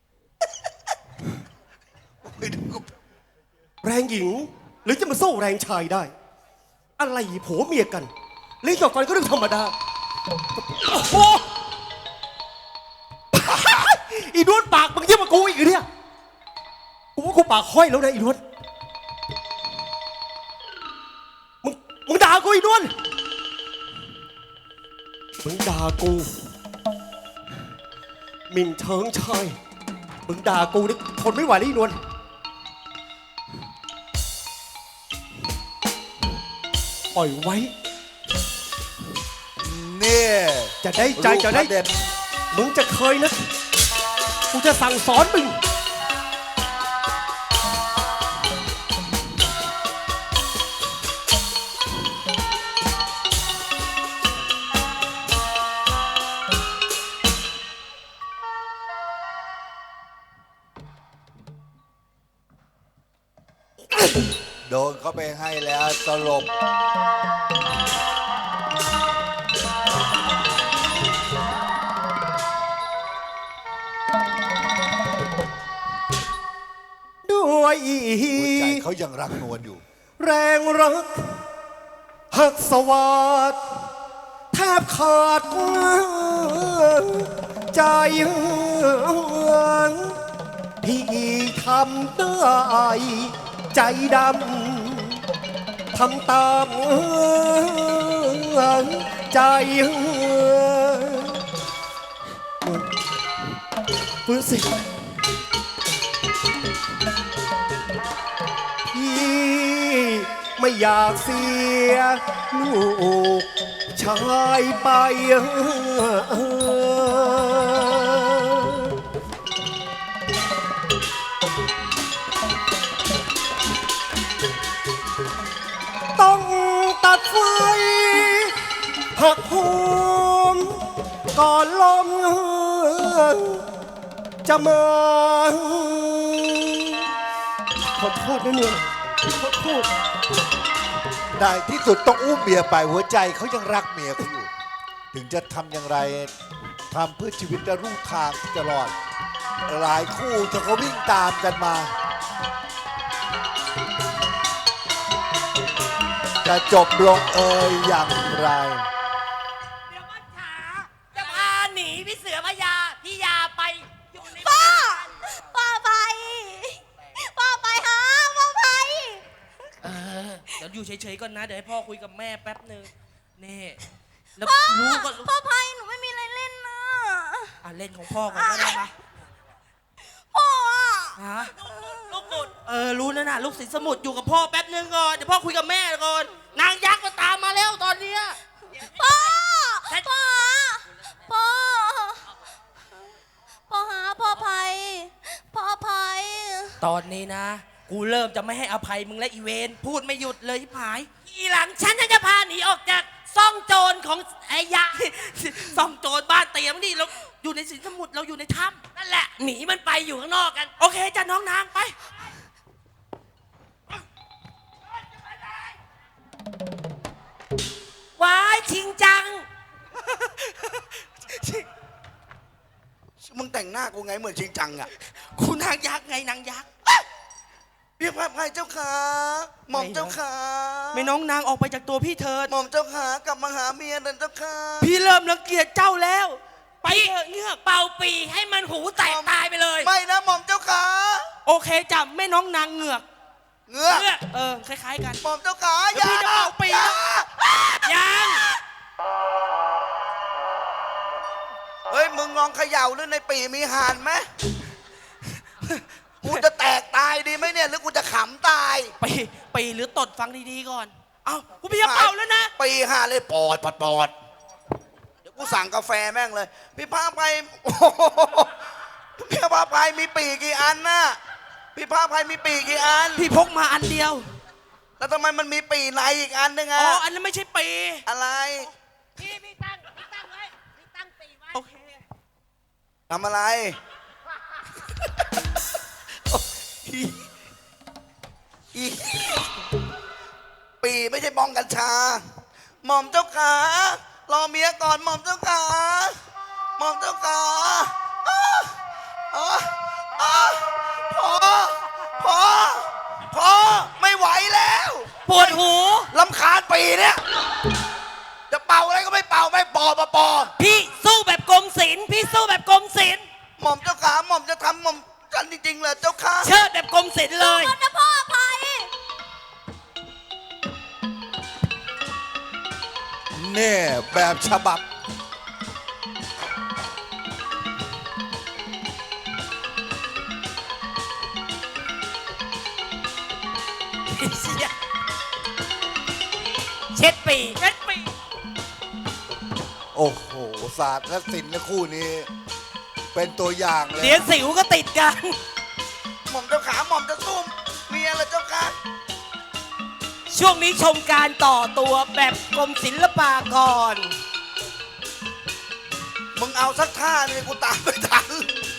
แรงหญิง หรือจะมาสู้แรงชายได้ อะไรผัวเมียกันเล่นหยอกกันก็เรื่องธรรมดา โอ้โห อีนวลปากมึงเยี่ยมกว่ากูอีกเหรอเนี่ย กูว่ากูปากห้อยแล้วนะอีนวลมึงมึงด่ากูอีนวลมึงด่ากู หมิ่นเชิงชายมึงด่ากูนี่ทนไม่ไหวแล้วอีนวลปล่อยไว้ นี่จะได้ใจจะได้ ลูกพรเด็ด มึงจะเคยนะ กูจะสั่งสอนมึง ไปให้แล้วสลบ ด้วยหัวใจเขายังรักนวลอยู่ แรงรัก หักสวัสดแทบขาดใจพี่ทำได้ใจดำ ทำตามใจฟื้นสิพี่ไม่อยากเสีย ลูกชายไป ไฟหักโหมก่อนลมจะมาขอโทษนะเนี่ยขอโทษได้ที่สุดต้องอุ้มเมียไปหัวใจเขายังรักเมียเขาอยู่ ถึงจะทำอย่างไรทำเพื่อชีวิตและรูทางที่จะรอด หลายคู่จะเขาวิ่งตามกันมา จะจบลงเอยอย่างไร เดี๋ยวมันขาจะพาหนีพี่เสือพญาพี่ยาไปอยู่ในป้าป้าไปป้าไปหาป้าไป เออเดี๋ยวอยู่เฉยๆก่อนนะ เดี๋ยวให้พ่อคุยกับแม่แป๊บหนึ่งนี่แล้วพ่อรู้ก็รู้พ่อภัยหนูไม่มีอะไรเล่นนะอะเล่นของพ่อก่อนก็ได้มาพ่ออะฮะลูก บุตรเออรู้แล้วนะลูกศิษย์สมุทรอยู่กับพ่อแป๊บหนึ่งก่อนเดี๋ยวพ่อคุยกับแม่ก่อน นางยักษ์ก็ตามมาแล้วตอนเนี้ยพ่อพ่อพ่อพ่อหาพ่อภัยพ่อภัยตอนนี้นะ กูเริ่มจะไม่ให้อภัยมึงและอีเวนพูดไม่หยุดเลยที่ผายทีหลังฉันจะพาหนีออกจากซของไอ้ยะซ่องโจรบ้านเตียมนี่เราอยู่ในสินสมุทรเราอยู่ในถ้นั่นแหละหนีมันไปอยู่ข้างนอกกันำโอเคจ้ะน้องนางไป ชิงจัง มึงแต่งหน้ากูไงเหมือนชิงจังอะ คุณนางยักษ์ไงนางยักษ์พี่พระพายเจ้าขาหม่อมเจ้าขาไม่น้องนางออกไปจากตัวพี่เถิดหม่อมเจ้าขากลับมาหาเมียเดินเจ้าขาพี่เริ่มรังเกียจเจ้าแล้ว ไปพี่เถอะเงือกเป่าปีให้มันหูแตกตายไปเลยไม่นะหม่อมเจ้าขาโอเคจ้ะแม่น้องนางเหงือกเงือกเงือกเออคล้ายๆกันหม่อมเจ้าขาเดี๋ยวพี่จะเป่าปีอย่ายัง เฮ้ย มึงลองเขย่าหรือในปีมีห่านไหมกูจะแตกตายดีไหมเนี่ย หรือกูจะขำตาย ปีปีหรือตดฟังดีๆก่อน เอ้ากูพี่จะเป่าแล้วนะ ปีห่าเลยปอดปอดปอดเดี๋ยวกูสั่งกาแฟแม่งเลย พี่พาไปโอ้โหพี่พาไปมีปีกกี่อันน่ะพี่พาไปมีปีกกี่อัน พี่พกมาอันเดียว แล้วทำไมมันมีปีในอีกอันนึงอ๋อะออันนั้นไม่ใช่ปี อะไร พี่พี่ตั้งพี่ตั้งไว้พี่ตั้งปีไว้ โอเค ทำอะไรอีปีไม่ใช่บองกัญชา หม่อมเจ้าขารอเมียก่อนหม่อมเจ้าขาหม่อมเจ้าขาอ้าอ้าอ้าพอพอพอไม่ไหวแล้วปวดหู ลำคาญปีเนี่ย จะเป่าอะไรก็ไม่เป่าไม่ปอปอปอพี่สู้แบบกรม ศิลป์พี่สู้แบบกรมศิลป์หม่อมเจ้าขาหม่อมจะทำหม่อมกันจริงๆเลยเจ้าขาเชิดแบบกรมศิลป์เลยนะพ่ออภัยเน่แบบฉบับ ศาสตร์และศิลป์และคู่นี้ เป็นตัวอย่างเลยเดี๋ยวสิวก็ติดกัน หม่อมเจ้าขาหม่อมจะซุ่มเมียเลยเจ้าขาช่วงนี้ชมการต่อตัวแบบกรมศิลปากร มึงเอาสักท่านี่กูตามไม่ทัน